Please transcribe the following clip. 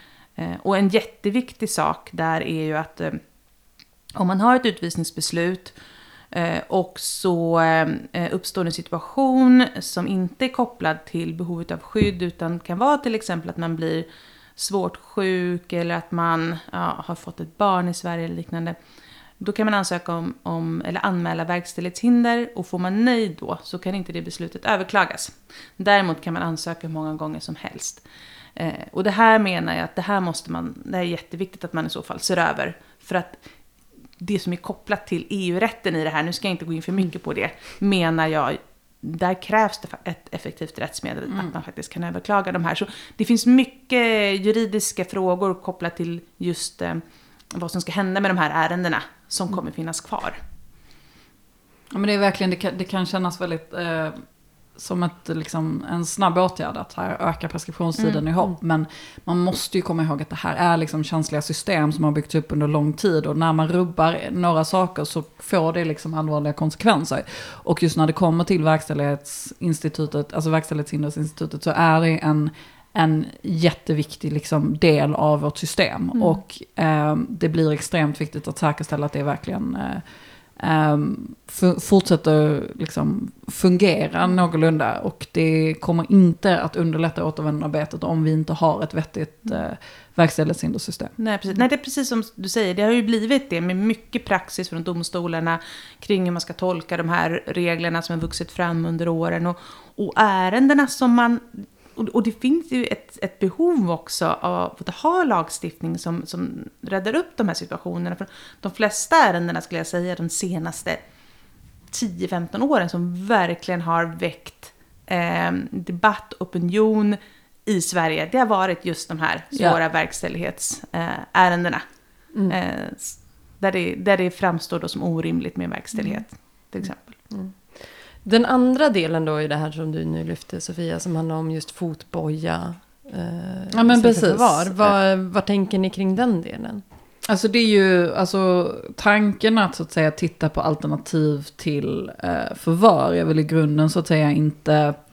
Eh, och en jätteviktig sak där är ju att eh, om man har ett utvisningsbeslut Eh, och så eh, uppstår en situation som inte är kopplad till behovet av skydd utan kan vara till exempel att man blir svårt sjuk eller att man ja, har fått ett barn i Sverige eller liknande. Då kan man ansöka om, om, eller anmäla verkställighetshinder och får man nej då så kan inte det beslutet överklagas. Däremot kan man ansöka hur många gånger som helst. Eh, och det här menar jag att det här måste man, det är jätteviktigt att man i så fall ser över. För att det som är kopplat till EU-rätten i det här, nu ska jag inte gå in för mycket på det, menar jag där krävs det ett effektivt rättsmedel, mm. att man faktiskt kan överklaga de här. Så det finns mycket juridiska frågor kopplat till just eh, vad som ska hända med de här ärendena som mm. kommer finnas kvar. Ja, men det är verkligen, det kan, det kan kännas väldigt eh, som ett, liksom, en snabb åtgärd att här öka preskriptionstiden mm. i hopp. Men man måste ju komma ihåg att det här är liksom känsliga system som har byggts upp under lång tid. Och när man rubbar några saker så får det liksom allvarliga konsekvenser. Och just när det kommer till verkställighetsinstitutet, alltså verkställighetshindersinstitutet så är det en en jätteviktig liksom, del av vårt system. Mm. Och eh, det blir extremt viktigt att säkerställa att det verkligen eh, um, fortsätter liksom fungera någorlunda. Och det kommer inte att underlätta återvändandearbetet om vi inte har ett vettigt uh, verkställighetshindersystem. Nej, precis. Nej, det är precis som du säger. Det har ju blivit det med mycket praxis från domstolarna kring hur man ska tolka de här reglerna som har vuxit fram under åren. Och, och ärendena som man och, det finns ju ett, ett behov också av att ha lagstiftning som, som räddar upp de här situationerna. För de flesta ärendena skulle jag säga de senaste 10-15 åren som verkligen har väckt eh, debatt, opinion i Sverige. Det har varit just de här svåra ja. verkställighetsärendena. Eh, mm. eh, där, det, där det framstår då som orimligt med verkställighet mm. till exempel. Mm. Den andra delen då i det här som du nu lyfte Sofia, som handlar om just fotboja. Eh, ja men precis. Förvar. Vad, vad tänker ni kring den delen? Alltså det är ju, alltså tanken att så att säga titta på alternativ till eh, förvar är väl i grunden så att säga inte,